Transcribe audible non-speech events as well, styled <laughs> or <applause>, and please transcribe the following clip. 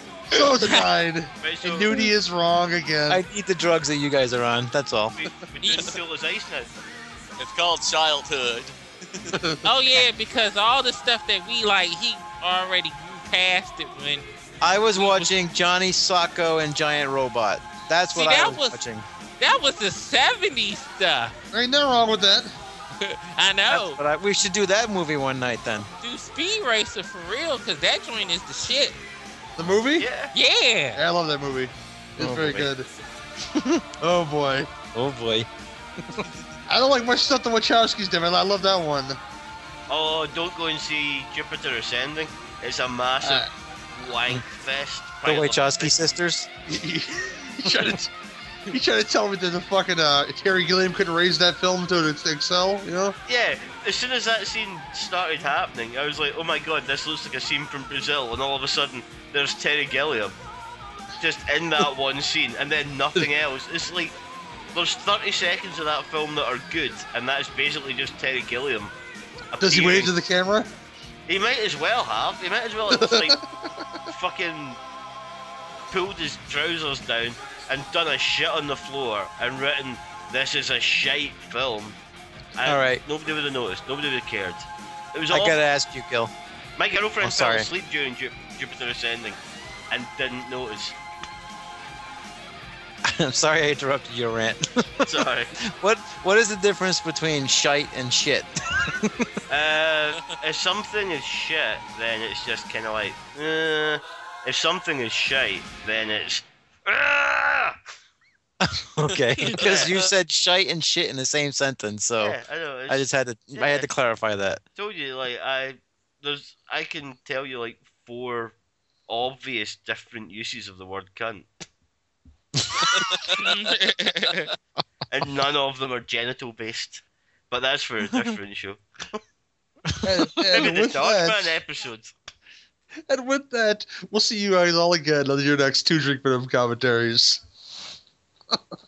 So it's a nine. Right, so And Nudie is wrong again. I eat the drugs that you guys are on. That's all. we, we just feel as ice now. It's called childhood. Oh yeah, because all the stuff that we like, he already grew past it when I was watching Johnny Sacco and Giant Robot. That's See, what I that was, was- watching. that was the '70s stuff. Ain't nothing wrong with that. I know. But I, we should do that movie one night then. Do Speed Racer for real, because that joint is the shit. The movie? Yeah, Yeah. Yeah. I love that movie. It's Oh, very boy. good. <laughs> oh boy. Oh boy. I don't like much stuff the Wachowskis did, but I love that one. <laughs> Oh, don't go and see Jupiter Ascending. It's a massive Uh, <laughs> wank fest. The pile of- Wachowski sisters. you trying to you trying to tell me that the fucking uh, Terry Gilliam couldn't raise that film to its excel? You know? Yeah, as soon as that scene started happening, I was like, oh my god, this looks like a scene from Brazil. And all of a sudden, there's Terry Gilliam. Just in <laughs> that one scene, and then nothing else. It's like, there's 30 seconds of that film that are good, and that's basically just Terry Gilliam. Does he wave appearing. to the camera? He might as well have. He might as well have <laughs> like fucking pulled his trousers down and done a shit on the floor and written, "This is a shite film." And All right. Nobody would have noticed. Nobody would have cared. It was I all. gotta ask you, Gil. <laughs> My girlfriend I'm fell sorry. asleep during Ju- Jupiter Ascending and didn't <laughs> notice. I'm sorry I interrupted your rant. <laughs> Sorry. What What is the difference between shite and shit? <laughs> uh, if something is shit, then it's just kind of like. Uh, if something is shite, then it's. "Ah!" <laughs> Okay, because you said shite and shit in the same sentence, so Yeah, I know. It's, I just had to I yeah. had to clarify that. told you like I there's I can tell you like four obvious different uses of the word cunt, and none of them are genital based. But that's for a different show. <laughs> And, Maybe and the with that, Dogman episode. and with that, we'll see you guys all again on your next two drink minimum commentaries.